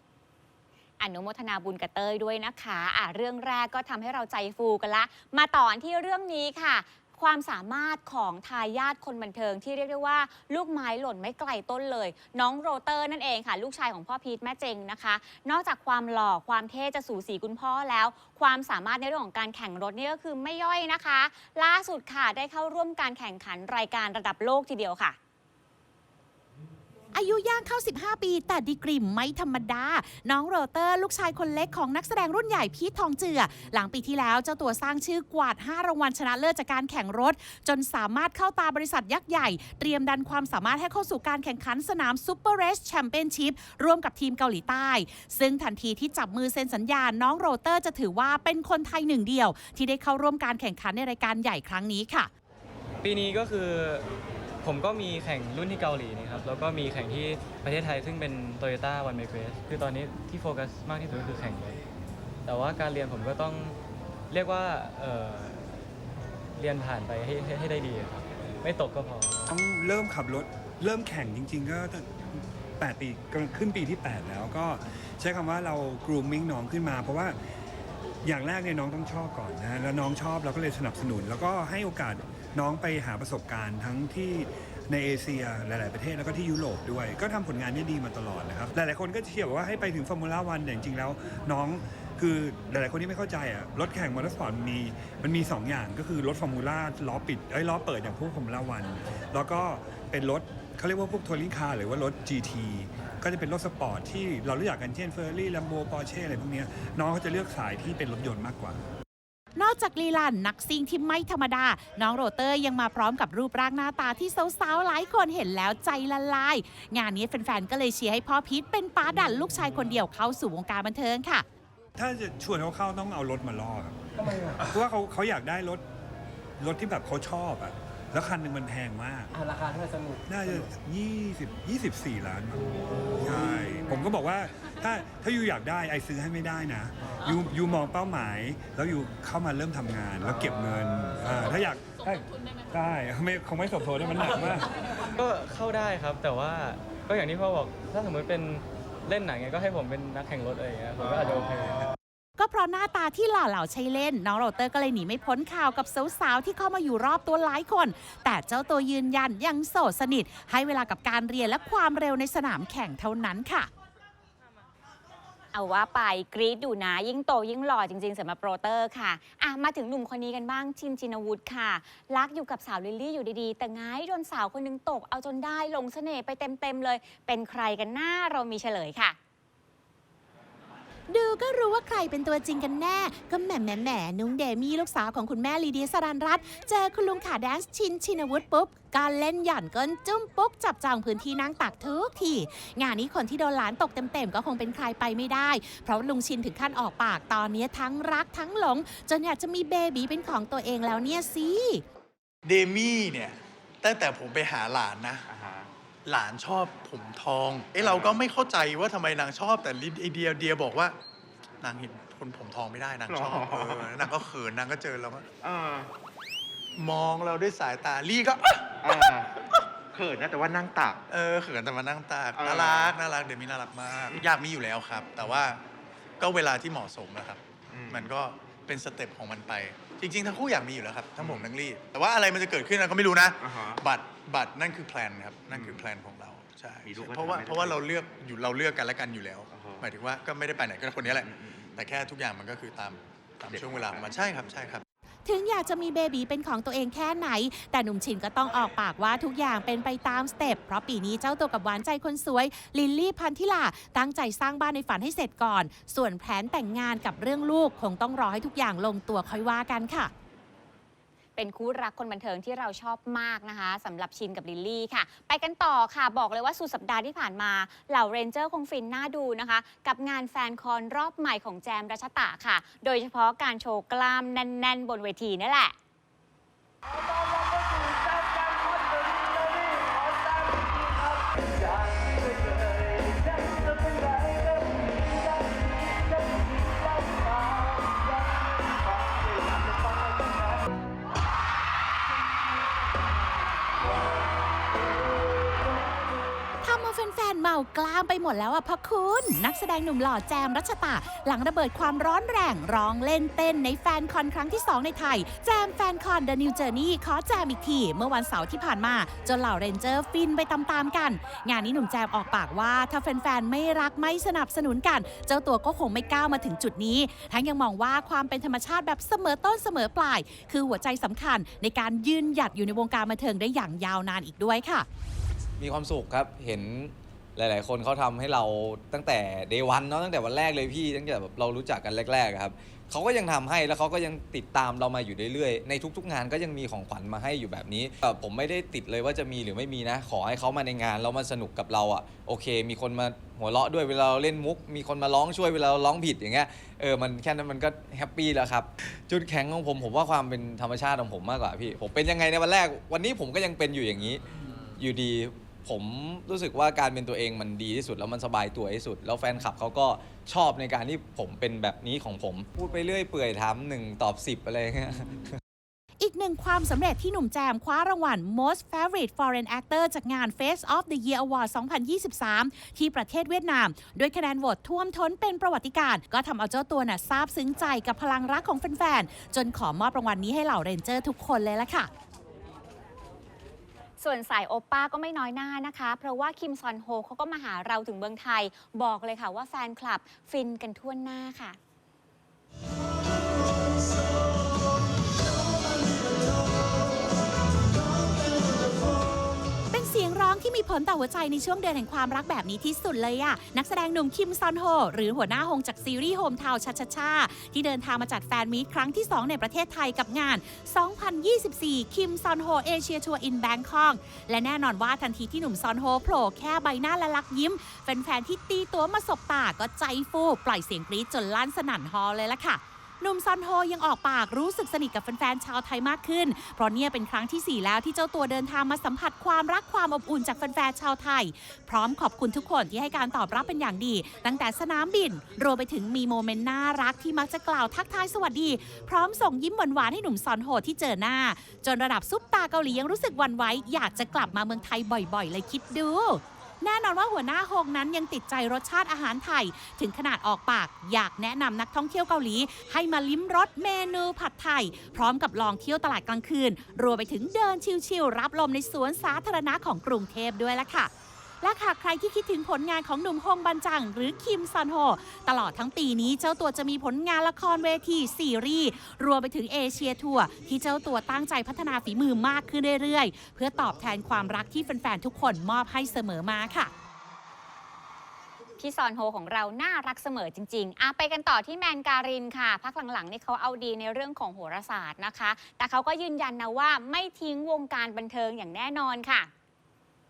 อนุโมทนาบุญกับเต้ยด้วยนะคะ อะเรื่องแรกก็ทำให้เราใจฟูกันละ มาต่อที่เรื่องนี้ค่ะ ความสามารถของทายาทคนบันเทิงที่เรียกได้ว่า ลูกไม้หล่นไม่ไกลต้นเลย น้องโรเตอร์นั่นเองค่ะ ลูกชายของพ่อพีทแม่เจงนะคะ นอกจากความหล่อความเท่จะสูสีคุณพ่อแล้ว ความสามารถในเรื่องของการแข่งรถนี่ก็คือไม่ย่อยนะคะ ล่าสุดค่ะได้เข้าร่วมการแข่งขันรายการระดับโลกทีเดียวค่ะ อายุย่างเข้า 15 ปี แต่ดีกรีไม่ธรรมดา น้องโรเตอร์ ลูกชายคนเล็กของนักแสดงรุ่นใหญ่พีททองเจือ หลังปีที่แล้วเจ้าตัวสร้างชื่อกวาด 5 รางวัลชนะเลิศจากการแข่งรถ จนสามารถเข้าตาบริษัทยักษ์ใหญ่ เตรียมดันความสามารถให้เข้าสู่การแข่งขันสนามซูเปอร์เรสแชมเปี้ยนชิพร่วมกับทีมเกาหลีใต้ ซึ่งทันทีที่จับมือเซ็นสัญญาน้องโรเตอร์จะถือว่าเป็นคนไทยหนึ่งเดียว ที่ได้เข้าร่วมการแข่งขันในรายการใหญ่ครั้งนี้ค่ะ ปีนี้ก็คือ ผมก็มีแข่งรุ่นที่เกาหลีนะครับ แล้วก็มีแข่งที่ประเทศไทยซึ่งเป็น Toyota One Make Race คือตอนนี้ที่โฟกัสมากที่สุดคือแข่งแต่ว่าการเรียนผมก็ต้องเรียกว่าเอ่อเรียนผ่านไปให้ให้ให้ได้ดีครับ ไม่ตกก็พอ ต้องเริ่มขับรถเริ่มแข่งจริง ๆ ก็ตั้ง8ปีกำลังขึ้นปีที่ 8 แล้วก็ใช้คำว่าเรา grooming น้องขึ้นมา เพราะว่าอย่างแรกเนี่ยน้องต้องชอบก่อนนะแล้วน้องชอบเราก็เลยสนับสนุน แล้วก็ให้โอกาส น้องไปหาประสบการณ์ทั้งที่ในเอเชียหลาย ๆ ประเทศแล้วก็ที่ยุโรปด้วย ก็ทำผลงานได้ดีมาตลอดนะครับ หลาย ๆ คนก็เชียร์บอกว่าให้ไปถึงฟอร์มูล่าวันแต่จริง ๆ แล้วน้องคือหลาย ๆ คนที่ไม่เข้าใจอะรถแข่งมอเตอร์สปอร์ตมีมันมี 2 อย่างก็คือรถฟอร์มูล่าล้อปิดไอ้ล้อเปิดอย่างพวกฟอร์มูล่าวันแล้วก็เป็นรถเขาเรียกว่าพวกทัวริงคาร์หรือว่ารถ GT ก็จะเป็นรถสปอร์ตที่เรารู้จักกันเช่นเฟอร์รี่ลัมโบปอร์เช่อะไรพวกนี้น้องเขาจะเลือกสายที่เป็นรถยนต์มากกว่า นอกจากลีลันนักซิ่งที่ไม่ธรรมดา น้องโรเตอร์ยังมาพร้อมกับรูปร่างหน้าตาที่สาวๆหลายคนเห็นแล้วใจละลาย งานนี้แฟนๆก็เลยเชียร์ให้พ่อพีทเป็นป้าดันลูกชายคนเดียวเข้าสู่วงการบันเทิงค่ะ ถ้าจะชวนเขาเข้าต้องเอารถมาล่อครับเพราะว่าเขาเขาอยากได้รถรถที่แบบเขาชอบอะ แล้วคันหนึ่งมันแพงมาก อะราคาเท่าไหร่สนุกน่าจะ20 24 ล้านมั้งใช่แพผมก็บอกว่าถ้าถ้ายูอยากได้ไอซื้อให้ไม่ได้นะยูยูมองเป้าหมาย แล้วยูเข้ามาเริ่มทำงานแล้วเก็บเงินอ่าถ้าอยากได้ได้ไม่คงไม่สมทบได้มันหนักมาก ก็เข้าได้ครับแต่ว่าก็อย่างที่พ่อบอกถ้าสมมติเป็นเล่นหนังไงก็ให้ผมเป็นนักแข่งรถอะไรอย่างเงี้ยผมก็อาจจะโอเค ก็เพราะหน้าตาที่หล่อเหลาใช้เล่น น้องโรเตอร์ก็เลยหนีไม่พ้นข่าวกับสาวๆที่เข้ามาอยู่รอบตัวหลายคน แต่เจ้าตัวยืนยันยังโสดสนิท ให้เวลากับการเรียนและความเร็วในสนามแข่งเท่านั้นค่ะ เอาว่าไปกรี๊ดดูนะ ยิ่งโตยิ่งหล่อจริง ๆสำหรับโปรเตอร์ค่ะอะ มาถึงหนุ่มคนนี้กันบ้างชินชินวุฒิค่ะ รักอยู่กับสาวลิลลี่อยู่ดีๆ แต่ง่ายโดนสาวคนหนึงตกเอาจนได้ลงเสน่ห์ไปเต็มๆเลย เป็นใครกันหน้าเรามีเฉลยค่ะ ดูก็รู้ว่าใครเป็นตัวจริงกันแน่ ก็แหมแหมแหมนุ้งเดมี่ลูกสาวของคุณแม่ลีเดียสรันรัตน์เจอคุณลุงขาแดนซ์ชินชินวุฒิปุ๊บการเล่นหย่อนก้นจุ้มปุ๊บจับจองพื้นที่นั่งตักทุกทีงานนี้คนที่โดนหลานตกเต็มๆก็คงเป็นใครไปไม่ได้ เพราะลุงชินถึงขั้นออกปากตอนนี้ทั้งรักทั้งหลง จนอยากจะมีเบบีเป็นของตัวเองแล้วเนี่ยสิเดมี่เนี่ยตั้งแต่ผมไปหาหลานนะ หลานชอบผมทอง เอ้เราก็ไม่เข้าใจว่าทำไมนางชอบแต่ลิไอเดียเดียบอกว่า นางเห็นคนผมทองไม่ได้นางชอบหรอเออนางก็เขินนางก็เจอเราก็เออมองเราด้วยสายตาลี่ก็อ๊ะเออเขินนะแต่ว่านั่งตัก เออเขินแต่มานั่งตากเออ น่ารักน่ารักเดมี่น่ารักมาก อยากมีอยู่แล้วครับ แต่ว่าก็เวลาที่เหมาะสมนะครับ มันก็ เป็นสเต็ปของมันไป จริง ๆ ทั้งคู่อยากมีอยู่แล้วครับ ทั้งผมทั้งลี่ แต่ว่าอะไรมันจะเกิดขึ้นเราก็ไม่รู้นะ อ่าฮะบัตรบัตรนั่นคือแพลนครับ นั่นคือแพลนของเรา ใช่มีลูกก็เพราะว่าทำไม่ได้เพราะว่าเราเลือกอยู่เราเลือกกันและกันอยู่แล้ว อ่าฮะหมายถึงว่าก็ไม่ได้ไปไหนก็คนนี้แหละ อืมอืมอืมแต่แค่ทุกอย่างมันก็คือตามตามเด็กช่วงเวลาของมันใช่ครับใช่ครับ ถึงอยากจะมีเบบีเป็นของตัวเองแค่ไหน แต่หนุ่มชินก็ต้องออกปากว่าทุกอย่างเป็นไปตามสเต็ปเพราะปีนี้เจ้าตัวกับหวานใจคนสวย ลิลลี่พันธิลาตั้งใจสร้างบ้านในฝันให้เสร็จก่อน ส่วนแผนแต่งงานกับเรื่องลูกคงต้องรอให้ทุกอย่างลงตัวค่อยว่ากันค่ะ เป็นคู่รักคนบันเทิงที่เราชอบมากนะคะสำหรับชินกับลิลลี่ค่ะ ไปกันต่อค่ะบอกเลยว่าสุดสัปดาห์ที่ผ่านมา เหล่าเรนเจอร์คงฟินน่าดูนะคะ กับงานแฟนคอนรอบใหม่ของแจมรัชตะค่ะ โดยเฉพาะการโชว์กล้ามแน่น ๆ บนเวทีนี่แหละามไปหมดแล้วอะพะคุณ นักแสดงหนุ่มหล่อแจมรัชตา หลังระเบิดความร้อนแรงร้องเล่นเต้นในแฟนคอนครั้งที่ 2 ในไทย แจมแฟนคอน The New Journey ขอแจมอีกที เมื่อวันเสาร์ที่ผ่านมา จนเหล่าเรนเจอร์ฟินไปตามๆกัน งานนี้หนุ่มแจมออกปากว่า ถ้าแฟนๆไม่รักไม่สนับสนุนกัน เจ้าตัวก็คงไม่ก้าวมาถึงจุดนี้ ทั้งยังมองว่าความเป็นธรรมชาติแบบเสมอต้นเสมอปลาย คือหัวใจสำคัญในการยืนหยัดอยู่ในวงการบันเทิงได้อย่างยาวนานอีกด้วยค่ะ มีความสุขครับเห็น หลาย ๆ คนเขาทำให้เราตั้งแต่เดวันเนาะตั้งแต่วันแรกเลยพี่ตั้งแต่แบบเรารู้จักกันแรก ๆ ครับเขาก็ยังทำให้แล้วเขาก็ยังติดตามเรามาอยู่เรื่อยๆ ในทุก ๆ งานก็ยังมีของขวัญมาให้อยู่แบบนี้เอ่ผมไม่ได้ติดเลยว่าจะมีหรือไม่มีนะ ขอให้เขามาในงานแล้วมาสนุกกับเราอะโอเค มีคนมาหัวเราะด้วยเวลาเราเล่นมุก มีคนมาร้องช่วยเวลาเราร้องผิดอย่างเงี้ยเออมันแค่นั้นมันก็แฮปปี้แล้วครับจุดแข็งของผมผมว่าความเป็นธรรมชาติของผมมากกว่าพี่ผมเป็นยังไงในวันแรก วันนี้ผมก็ยังเป็นอยู่อย่างนี้ อยู่ดี ผมรู้สึกว่าการเป็นตัวเองมันดีที่สุดแล้วมันสบายตัวที่สุด แล้วแฟนคลับเขาก็ชอบในการที่ผมเป็นแบบนี้ของผม พูดไปเรื่อยเปื่อยถามหนึ่งตอบสิบอะไรเงี้ยอีกหนึ่งความสำเร็จที่หนุ่มแจมคว้ารางวัล Most Favorite Foreign Actor จากงาน Face of the Year Award 2023 ที่ประเทศเวียดนามด้วยคะแนนโหวตท่วมท้นเป็นประวัติการ ก็ทำเอาเจ้าตัวน่ะซาบซึ้งใจกับพลังรักของแฟนๆ จนขอมอบรางวัลนี้ให้เหล่าเรนเจอร์ทุกคนเลยละค่ะ ส่วนสายโอป้าก็ไม่น้อยหน้านะคะ เพราะว่าคิมซอนโฮเขาก็มาหาเราถึงเมืองไทย บอกเลยค่ะว่าแฟนคลับฟินกันทั่วหน้าค่ะ ผลต่อหัวใจในช่วงเดือนแห่งความรักแบบนี้ที่สุดเลยอะนักแสดงหนุ่มคิมซอนโฮหรือหัวหน้าฮงจากซีรีส์โฮมทาวชาชาชาที่เดินทางมาจัดแฟนมีตครั้งที่ 2 ในประเทศไทยกับงาน 2024 คิมซอนโฮเอเชียทัวร์อินแบงคอกและแน่นอนว่าทันทีที่หนุ่มซอนโฮโผล่แค่ใบหน้าและลักยิ้มแฟนๆที่ตีตัวมาสบตาก็ใจฟูปล่อยเสียงกรี๊ดจนลั่นสนั่นฮอลเลยล่ะค่ะ หนุ่มซอนโฮยังออกปากรู้สึกสนิทกับแฟนๆชาวไทยมากขึ้น เพราะเนี่ยเป็นครั้งทีสี่ 4 แล้วที่เจ้าตัวเดินทางมาสัมผัสความรักความอบอุ่นจากแฟนๆชาวไทย พร้อมขอบคุณทุกคนที่ให้การตอบรับเป็นอย่างดี ตั้งแต่สนามบิน รวมไปถึงมีโมเมนต์น่ารักที่มักจะกล่าวทักทายสวัสดี พร้อมส่งยิ้มหวานๆให้หนุ่มซอนโฮที่เจอหน้า จนระดับซุปตาเกาหลียังรู้สึกวันไหวอยากจะกลับมาเมืองไทยบ่อยๆ เลยคิดดู แน่นอนว่าหัวหน้าฮงนั้นยังติดใจรสชาติอาหารไทย ถึงขนาดออกปากอยากแนะนำนักท่องเที่ยวเกาหลี ให้มาลิ้มรสเมนูผัดไทย พร้อมกับลองเที่ยวตลาดกลางคืน รวมไปถึงเดินชิลๆรับลมในสวนสาธารณะของกรุงเทพด้วยล่ะค่ะ และหากใครที่คิดถึงผลงานของหนุ่มฮงบันจัง หรือคิมซอนโฮตลอดทั้งปีนี้เจ้าตัวจะมีผลงานละครเวทีซีรีส์รวมไปถึงเอเชียทัวร์ที่เจ้าตัวตั้งใจพัฒนาฝีมือมากขึ้นเรื่อยๆ เพื่อตอบแทนความรักที่แฟนๆทุกคนมอบให้เสมอมาค่ะพี่ซอนโฮของเราน่ารักเสมอจริงๆอะไปกันต่อที่แมนการินค่ะ พักหลังๆนี่เขาเอาดีในเรื่องของโหราศาสตร์นะคะ แต่เขาก็ยืนยันนะว่าไม่ทิ้งวงการบันเทิงอย่างแน่นอนค่ะ